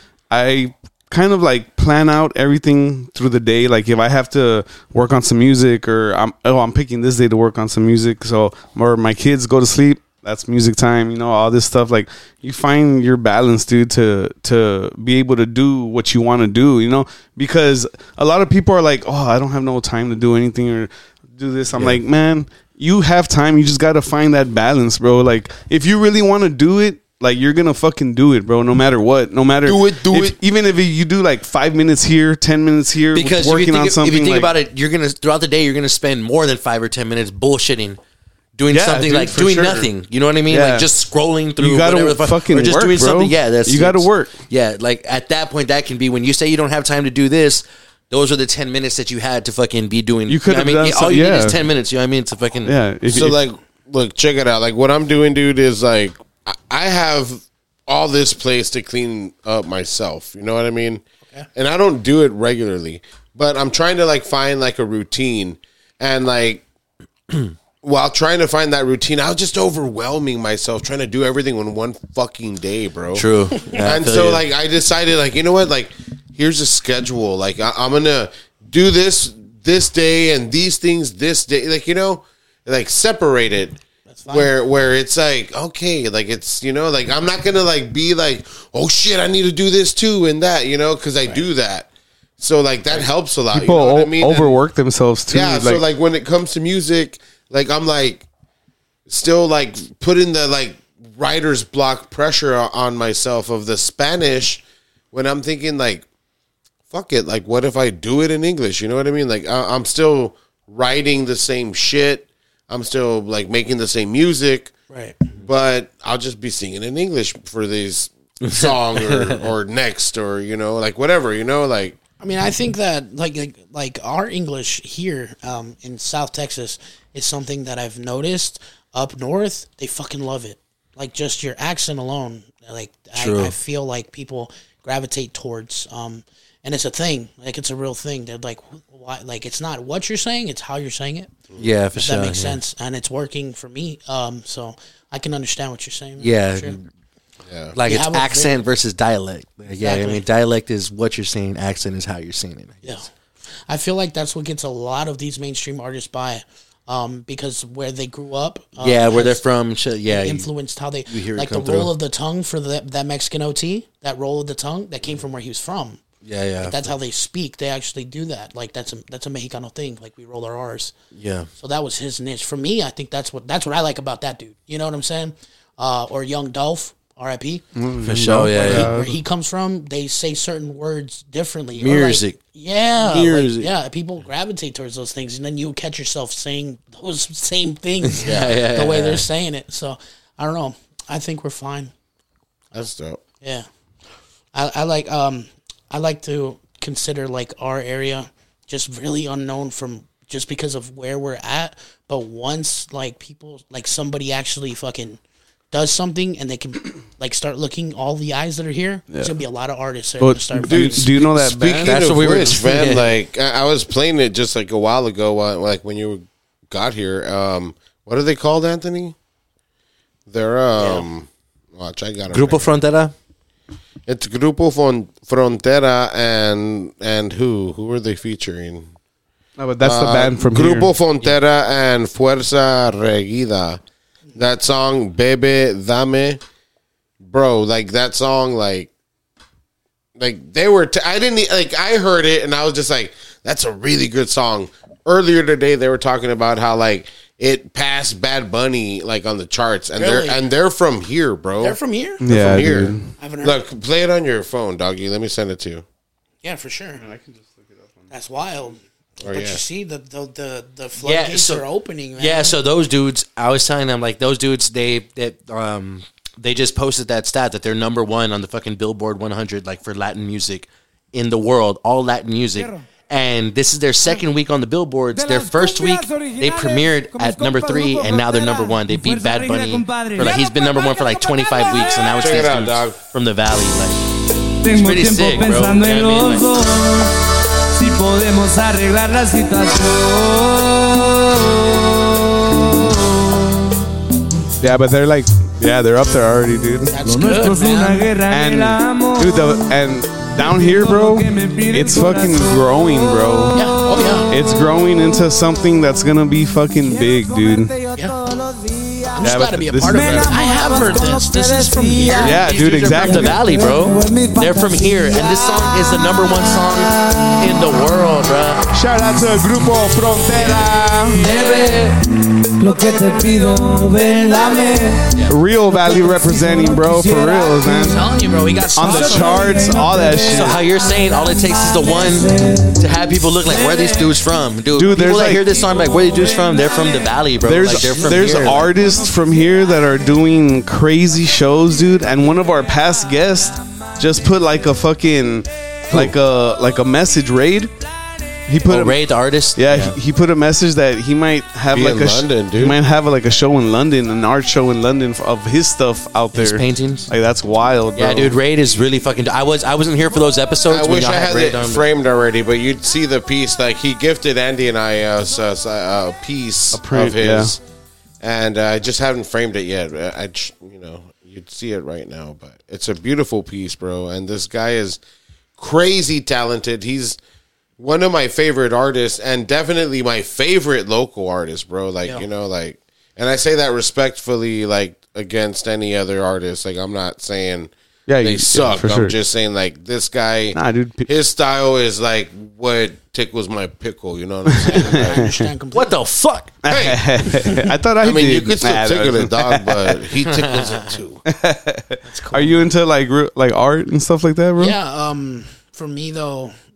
I kind of like plan out everything through the day. Like if I have to work on some music or I'm oh I'm picking this day to work on some music, so or my kids go to sleep. That's music time, you know, all this stuff. Like you find your balance, dude, to to be able to do what you want to do, you know? Because a lot of people are like, Oh, I don't have no time to do anything or do this. I'm like, man, you have time. You just gotta find that balance, bro. Like, if you really want to do it, like you're gonna fucking do it, bro. No matter what, no matter Do it, do if- it. Even if you do like five minutes here, ten minutes here, because because if you working think, on something. if you think like, about it, you're gonna throughout the day you're gonna spend more than five or ten minutes bullshitting, doing Yeah, something dude, like for doing sure. nothing. You know what I mean? Yeah. Like just scrolling through. You gotta whatever the fuck- fucking or just work, doing bro. something. Yeah, that's You gotta it's- work. Yeah, like at that point, that can be when you say you don't have time to do this. Those are the ten minutes that you had to fucking be doing. You know could've what I mean, done all some- you yeah. need is ten minutes. You know what I mean? To fucking yeah, if, so if- like look check it out like what i'm doing dude is like I- i have all this place to clean up myself you know what i mean and i don't do it regularly but i'm trying to like find like a routine and like while trying to find that routine i was just overwhelming myself trying to do everything in one fucking day bro True. Yeah, I and feel so you. like I decided like you know what like here's a schedule like I, I'm gonna do this this day and these things this day like you know like separate it where where it's like okay like it's you know like I'm not gonna like be like oh shit I need to do this too and that you know because I do that so like that helps a lot people you know what I o- mean And- overwork themselves too. yeah, like, so like when it comes to music, like I'm like still like putting the like writer's block pressure o- on myself of the Spanish when I'm thinking like fuck it, like what if I do it in English? You know what I mean? Like I- I'm still writing the same shit. I'm still like making the same music, Right. but I'll just be singing in English for these song or, or next or you know like whatever you know like I mean, I think that like like, like our English here um, in South Texas is something that I've noticed. Up north, they fucking love it. Like just your accent alone, like I, I feel like people gravitate towards. Um, and it's a thing. Like it's a real thing. They're like, wh- why? Like it's not what you're saying; it's how you're saying it. yeah, for If sure. that makes yeah. sense, and it's working for me. Um, so I can understand what you're saying. Yeah. Sure. Like You it's have a accent versus dialect. Like, Yeah, I Exactly. mean dialect is what you're saying, accent is how you're saying it. Yeah. I feel like that's what gets a lot of these mainstream artists by um, because where they grew up. Um, Yeah, where they're has from. sh- Yeah, you- Influenced how they hear it like the come through. roll of the tongue for that that Mexican OT, that roll of the tongue that came from where he was from. yeah, yeah, That's how they speak. They actually do that. Like that's a that's a Mexicano thing. Like we roll our R's. yeah. So that was his niche. For me, I think that's what that's what I like about that dude. You know what I'm saying? Uh, or Young Dolph, R.I.P. For sure, yeah, He- Mm-hmm. yeah. uh, where he comes from, they say certain words differently. Or Music. like, yeah, like, Music. yeah. People gravitate towards those things, and then you catch yourself saying those same things yeah, the way yeah, they're saying it. So I don't know. I think we're fine. That's dope. Yeah, I, I like um I like to consider like our area just really unknown from just because of where we're at. But once like people like somebody actually fucking does something and they can like start looking all the eyes that are here, there's gonna be a lot of artists that are But gonna start. do, fucking- do you know that Speaking band? That's of what we were which, man, Yeah. like I, I was playing it just like a while ago, uh, like when you got here. Um, what are they called, Anthony? They're um, watch. I got 'em Grupo right here. Frontera. It's Grupo Fron- Frontera and and who who are they featuring? No, but that's the band from uh, Grupo Grupo. Frontera and Fuerza Regida. That song, Bebe Dame, bro, like that song, like, like they were. T- I didn't e- like. I heard it and I was just like, "That's a really good song." Earlier today, they were talking about how like it passed Bad Bunny like on the charts, and Really? they're and they're from here, bro. They're from here. Here. Yeah, from here. dude. I haven't heard. Look, play it on your phone, doggy. Let me send it to you. Yeah, for sure. I can just look it up. Oh, That's wild. but yeah. you see the the the, the floodgates so- are opening. Man. Yeah, so those dudes, I was telling them like those dudes, they that um they just posted that stat that they're number one on the fucking Billboard 100 like for Latin music in the world, all Latin music. And this is their second week on the billboards. Their first week, they premiered at number three, and now they're number one. They beat Bad Bunny. For like, he's been number one for like 25 weeks, and now it's Check it these out, dog. dudes from the valley. Like, Tengo pretty tiempo sick, bro. pensando Yeah, I en mean, los like- dos. Si podemos arreglar la situación. Yeah, but they're like, yeah, they're up there already, dude. that's Lo nuestro es good, una man. guerra en And el amor. dude, the, and down here, bro, it's fucking growing, bro. Yeah. Oh yeah. It's growing into something that's gonna be fucking big, dude. I'm just Yeah, glad but to be a this part of is- it. I have heard this. This is from here. Yeah, These dude, dudes are from the exactly. valley, bro. They're from here, and this song is the number one song in the world, bro. Shout out to Grupo Frontera, Lo que te pido, véndame. real valley representing, bro, for reals, man. I'm telling you, bro, we got On the charts, all that So how shit, you're saying all it takes is the one to have people look like where are these dudes from, dude? Dude, people there's that like- hear this song like where are these dudes from? They're from the valley, bro. There's like, they're from there's here. artists from here that are doing crazy shows, dude. And one of our past guests just put like a fucking like a like a message raid. He put oh, a- Ray, the artist. Yeah, He, he put a message that he might have Be like in a sh- London, dude. he might have like a show in London, an art show in London f- of his stuff out there. His paintings. like that's wild. Yeah, bro. dude, Raid is really fucking. I was I wasn't here for those episodes. I when wish y'all I had Raid it on, but- framed already, but you'd see the piece. Like he gifted Andy and I uh, a, a, piece print, of his, and uh, I just haven't framed it yet. Uh, I, j- you know, you'd see it right now, but it's a beautiful piece, bro. And this guy is crazy talented. He's one of my favorite artists, and definitely my favorite local artist, bro. Like you know, like, and I say that respectfully, like against any other artist. Like I'm not saying. Yeah, you- they yeah, suck. for I'm sure. just just saying like this guy Nah, dude. P- his style is like what tickles my pickle you know what i'm saying Like, What the fuck? hey, I thought I, i mean did. you could still Nah, that tickle it wasn't- dog but he tickles it too Are you into like re- like art and stuff like that, bro? Yeah, um, for me though,